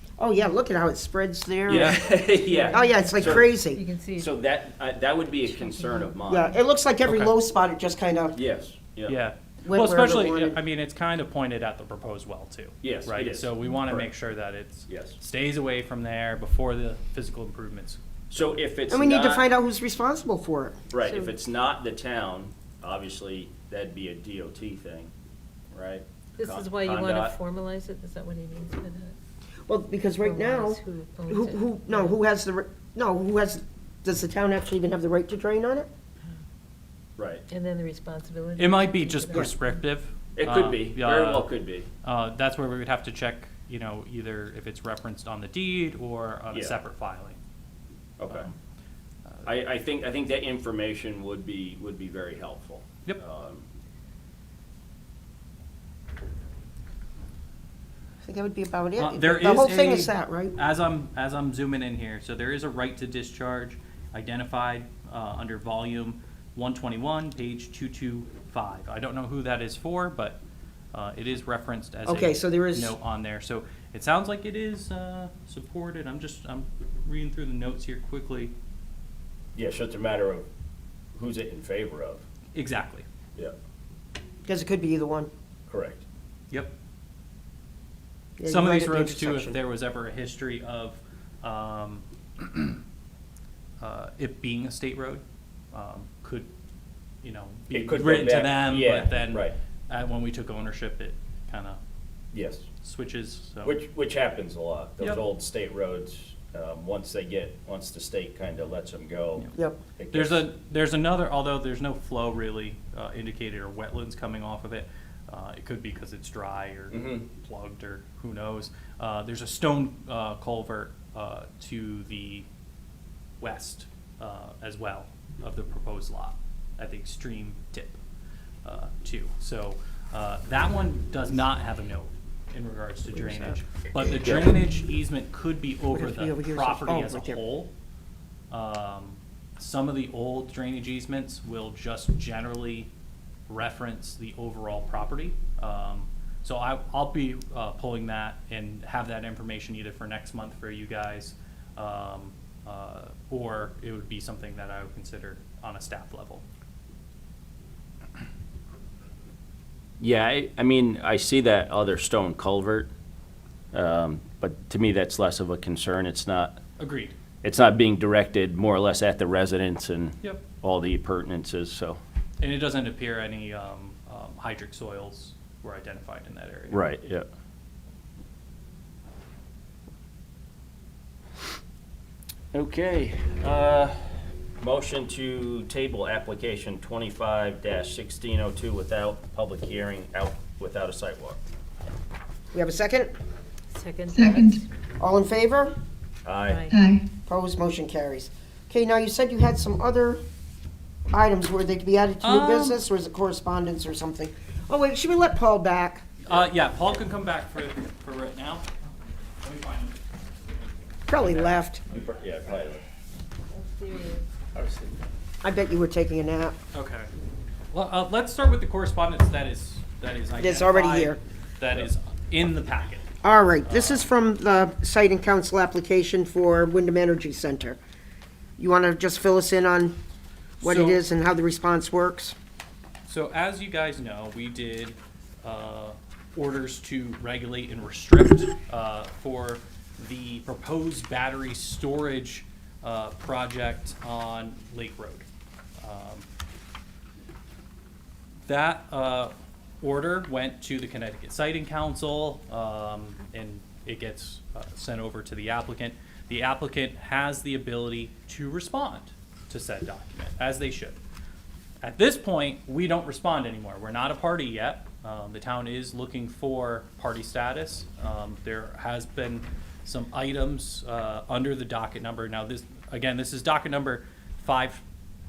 Oh, yeah, look at how it spreads there. yeah. Oh, yeah, it's like So- You crazy. can see. So that, I- that would be a concern of mine. Yeah, it looks like every Okay. low spot, it just kind of, Yes, Yeah. yeah. Where- Well, where the especially, one- I mean, it's kind of pointed at the proposed well too. Yes, it Right? is. So we wanna Correct. make sure that it's. Yes. Stays away from there before the physical improvements. So if it's and we need to not- find out who's responsible for it. Right, if it's not the town, obviously, that'd be a DOT thing, right? This Con- is why you want Condot. to formalize it, is that what he means by that? Well, because right now, Formalize who owns who, it. who, no, who has the, ri- no, who has, does the town actually even have the right to drain on it? Right, And then the responsibility. It might be just Yeah. prescriptive. it uh, could be, very yeah, well could be, Uh, that's where we would have to check, you know, either if it's referenced on the deed or on a Yeah. separate filing. okay. Um, I, I think, I think that information would be, would be very helpful. Yep. Um, I think that would be about Uh, it. there The whole is thing a- is that, right? As I'm, as I'm zooming in here, so there is a right to discharge identified uh, under volume 121, page 225. I don't know who that is for, but uh, it is referenced as Okay, a so there is- note on there. So it sounds like it is uh, supported. I'm just, I'm reading through the notes here quickly. Yeah, so it's a matter of who's it in favor of. Exactly. Yeah, Because it could be either one. correct. Yep. Yeah, some of you're right these at the roads too, if intersection. there was ever a history of um, uh, it being a state road, um, could, you know, be It could go written to back- them, yeah, but then right. uh, when we took ownership, it kind of Yes. switches, so. Which, which happens a lot, those Yep. old state roads, um, once they get, once the state kind of lets them go. Yep. it There's gets- a, there's another, although there's no flow really uh, indicated or wetlands coming off of it. uh, It could be because it's dry or Mhm. plugged or who knows. Uh, There's a stone uh, culvert uh, to the west uh, as well of the proposed lot at the extreme tip uh, too. So uh, that one does not have a note in regards to drainage. But the drainage easement could be over if you over the here, so- property oh, as a right there. whole. Um, Some of the old drainage easements will just generally reference the overall property. Um, So I, I'll be uh, pulling that and have that information either for next month for you guys, um, uh, or it would be something that I would consider on a staff level. Yeah, I, I mean, I see that other stone culvert, um, but to me, that's less of a concern. It's not, Agreed. it's not being directed more or less at the residents and Yep. all the appurtenances, so. And it doesn't appear any um, um, hydric soils were identified in that area. Right, yeah. Okay, uh, motion to table application twenty-five sixteen oh two without public hearing, out, without a sidewalk. We have a second? Second. Second. All in favor? Aye. Right. Aye. Opposed, motion carries. Okay, now you said you had some other items, were they to be added to new Um, business, or is it correspondence or something? Oh, wait, should we let Paul back? Uh, yeah, Paul can come back for, for right now. Let me find him. Probably left. Yeah, probably. There he is. I bet you were taking a nap. Okay. Well, uh, let's start with the correspondence that is, that is identified. That's already here. That is in the packet. All right, this is from the site and council application for Wyndham Energy Center. You want to just fill us in on what it So- is and how the response works? So as you guys know, we did uh, orders to regulate and restrict uh, for the proposed battery storage uh, project on Lake Road. Um, That uh, order went to the Connecticut Siting Council, um, and it gets uh, sent over to the applicant. The applicant has the ability to respond to said document, as they should. At this point, we don't respond anymore. We're not a party yet. Um, the town is looking for party status. Um, there has been some items, uh, under the docket number. Now, this, again, this is docket number five